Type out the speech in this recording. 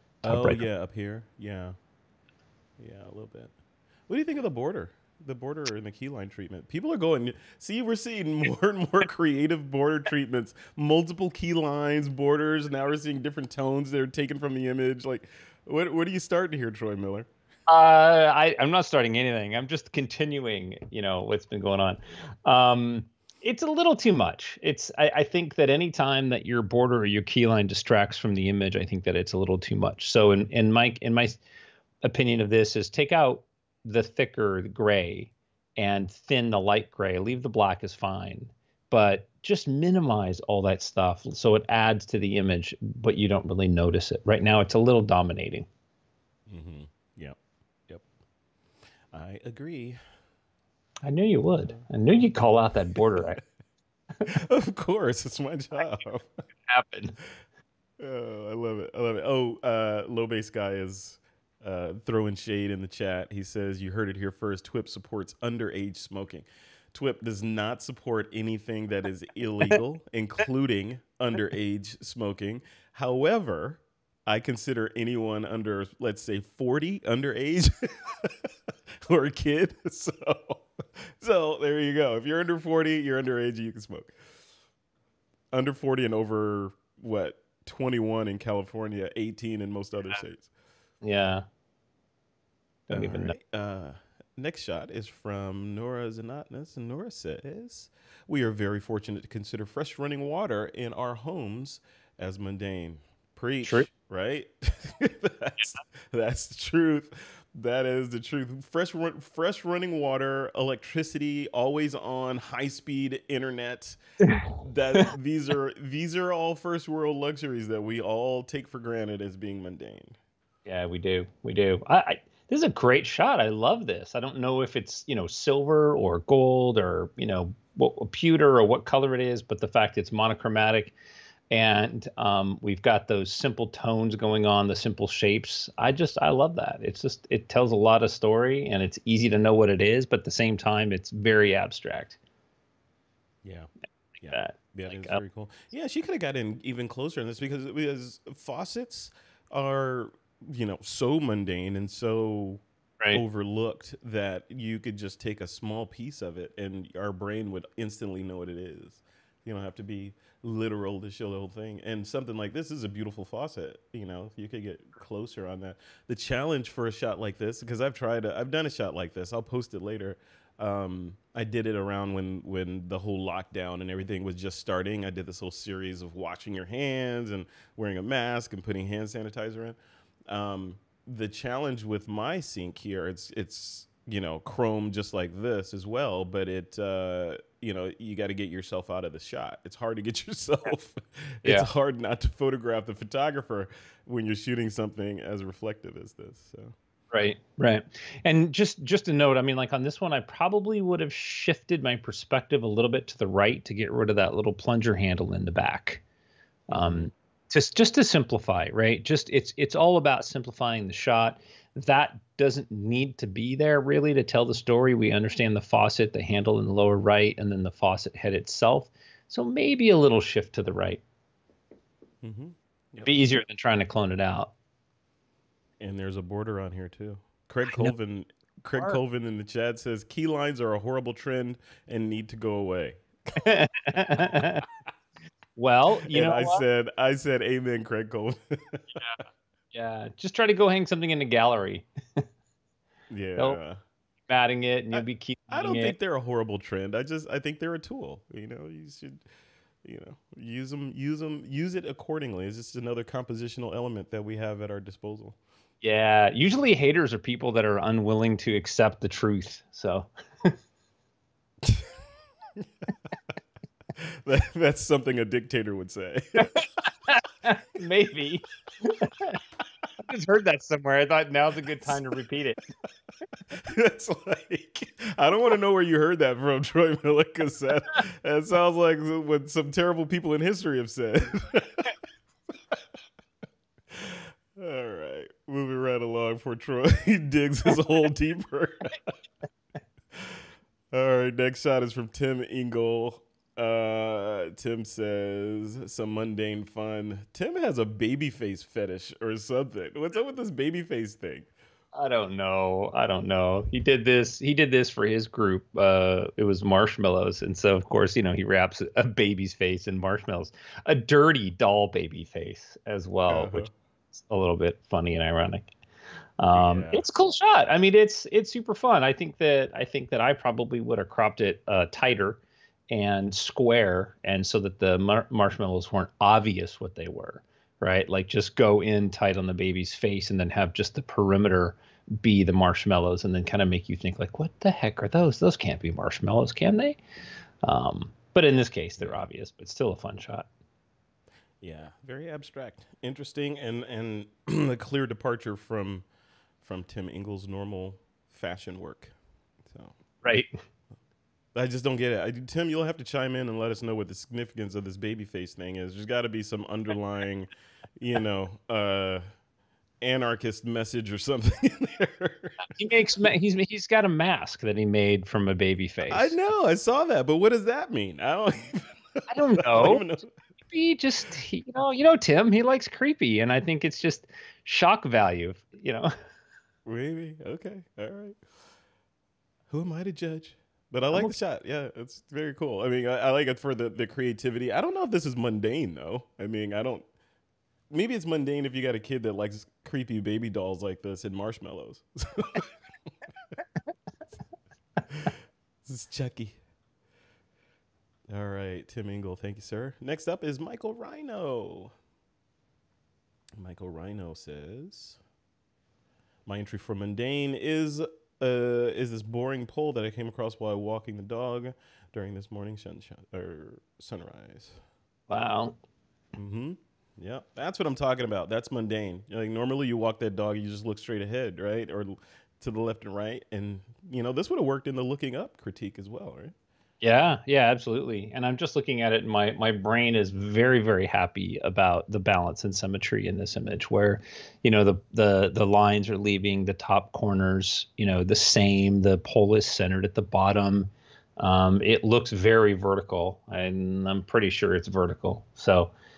Oh right. yeah, up here. Yeah, yeah, a little bit. What do you think of the border? The border and the keyline treatment. People are going. See, we're seeing more and more creative border treatments. Multiple key lines, borders. Now we're seeing different tones that are taken from the image. Like, what what are you starting to hear, Troy Miller? Uh, I, I'm not starting anything. I'm just continuing, you know, what's been going on. Um, it's a little too much. It's I, I think that any time that your border or your keyline distracts from the image, I think that it's a little too much. So in in my in my opinion of this is take out the thicker gray and thin the light gray. Leave the black is fine, but just minimize all that stuff so it adds to the image, but you don't really notice it. Right now, it's a little dominating. Mm-hmm. Yep, yep. I agree. I knew you would. I knew you'd call out that border. I of course, it's my job. happened. Oh, I love it. I love it. Oh, uh, low base guy is uh, throwing shade in the chat. He says, You heard it here first. TWIP supports underage smoking. TWIP does not support anything that is illegal, including underage smoking. However, I consider anyone under, let's say, 40 underage or a kid. So, so there you go. If you're under 40, you're underage, you can smoke. Under 40 and over, what, 21 in California, 18 in most other states. Yeah. Don't All even know. Uh, next shot is from Nora Zanatnas, and Nora says, "We are very fortunate to consider fresh running water in our homes as mundane. Preach, True. right? that's that's the truth. That is the truth. Fresh run, fresh running water, electricity, always on, high speed internet. That these are these are all first world luxuries that we all take for granted as being mundane. Yeah, we do. We do. I, I this is a great shot. I love this. I don't know if it's, you know, silver or gold or, you know, what pewter or what color it is, but the fact it's monochromatic and um, we've got those simple tones going on, the simple shapes. I just I love that. It's just it tells a lot of story and it's easy to know what it is, but at the same time it's very abstract. Yeah. Yeah. That. Yeah, Like, uh, very cool. Yeah, she could have gotten even closer in this because because faucets are you know so mundane and so Right. overlooked that you could just take a small piece of it and our brain would instantly know what it is. You don't have to be literal to show the whole thing. And something like this is a beautiful faucet. You know, you could get closer on that. The challenge for a shot like this, because I've tried, i I've done a shot like this. I'll post it later. Um, I did it around when when the whole lockdown and everything was just starting. I did this whole series of washing your hands and wearing a mask and putting hand sanitizer in. Um, the challenge with my sink here, it's it's you know chrome just like this as well, but it uh, you know you got to get yourself out of the shot. It's hard to get yourself. Yeah. It's hard not to photograph the photographer when you're shooting something as reflective as this. So Right, right. And just just a note, I mean, like on this one, I probably would have shifted my perspective a little bit to the right to get rid of that little plunger handle in the back. Um, just just to simplify, right? Just it's it's all about simplifying the shot. that doesn't need to be there really to tell the story. We understand the faucet, the handle in the lower right, and then the faucet head itself. So maybe a little shift to the right. Mm-hmm. Yep. It'd be easier than trying to clone it out. And there's a border on here too. Craig Colvin Craig Colvin in the chat says key lines are a horrible trend and need to go away. well, you and know, I what? said, I said, Amen, Craig Colvin. yeah, yeah. Just try to go hang something in the gallery. yeah. Nope. Batting it, and you'll be keeping. I don't it. think they're a horrible trend. I just, I think they're a tool. You know, you should, you know, use them, use them, use it accordingly. It's just another compositional element that we have at our disposal. Yeah, usually haters are people that are unwilling to accept the truth. So that, that's something a dictator would say. Maybe. I just heard that somewhere. I thought now's a good time to repeat it. It's like I don't want to know where you heard that from, Troy Miller, because that, that sounds like what some terrible people in history have said. All right, moving right along before Troy digs his hole deeper. All right, next shot is from Tim Ingle. Uh, Tim says some mundane fun. Tim has a baby face fetish or something. What's up with this baby face thing? I don't know. I don't know. He did this. He did this for his group. Uh, it was marshmallows, and so of course, you know, he wraps a baby's face in marshmallows, a dirty doll baby face as well, uh-huh. which is a little bit funny and ironic. Um, yeah. It's a cool shot. I mean, it's it's super fun. I think that I think that I probably would have cropped it uh, tighter and square, and so that the mar- marshmallows weren't obvious what they were. Right, like just go in tight on the baby's face, and then have just the perimeter be the marshmallows, and then kind of make you think like, what the heck are those? Those can't be marshmallows, can they? Um, but in this case, they're obvious, but still a fun shot. Yeah, very abstract, interesting, and and a clear departure from from Tim Ingle's normal fashion work. So right. I just don't get it. I, Tim, you'll have to chime in and let us know what the significance of this baby face thing is. There's got to be some underlying, you know, uh, anarchist message or something in there. He makes he's he's got a mask that he made from a baby face. I know, I saw that, but what does that mean? I don't. Even, I don't know. I don't know creepy. Just you know, you know, Tim, he likes creepy, and I think it's just shock value. You know. Maybe okay, all right. Who am I to judge? But I like the shot. Yeah, it's very cool. I mean, I, I, like it for the the creativity. I don't know if this is mundane though. I mean, I don't. Maybe it's mundane if you got a kid that likes creepy baby dolls like this and marshmallows. this is Chucky. All right, Tim Ingle, thank you, sir. Next up is Michael Rhino. Michael Rhino says, "My entry for mundane is uh, is this boring pole that I came across while walking the dog during this morning sunshine or sunrise." Wow. Mm-hmm. Yeah, that's what I'm talking about. That's mundane. Like normally, you walk that dog, you just look straight ahead, right, or to the left and right, and you know this would have worked in the looking up critique as well, right? Yeah, yeah, absolutely. And I'm just looking at it, and my my brain is very, very happy about the balance and symmetry in this image, where, you know, the the the lines are leaving the top corners, you know, the same. The pole is centered at the bottom. Um, it looks very vertical, and I'm pretty sure it's vertical. So,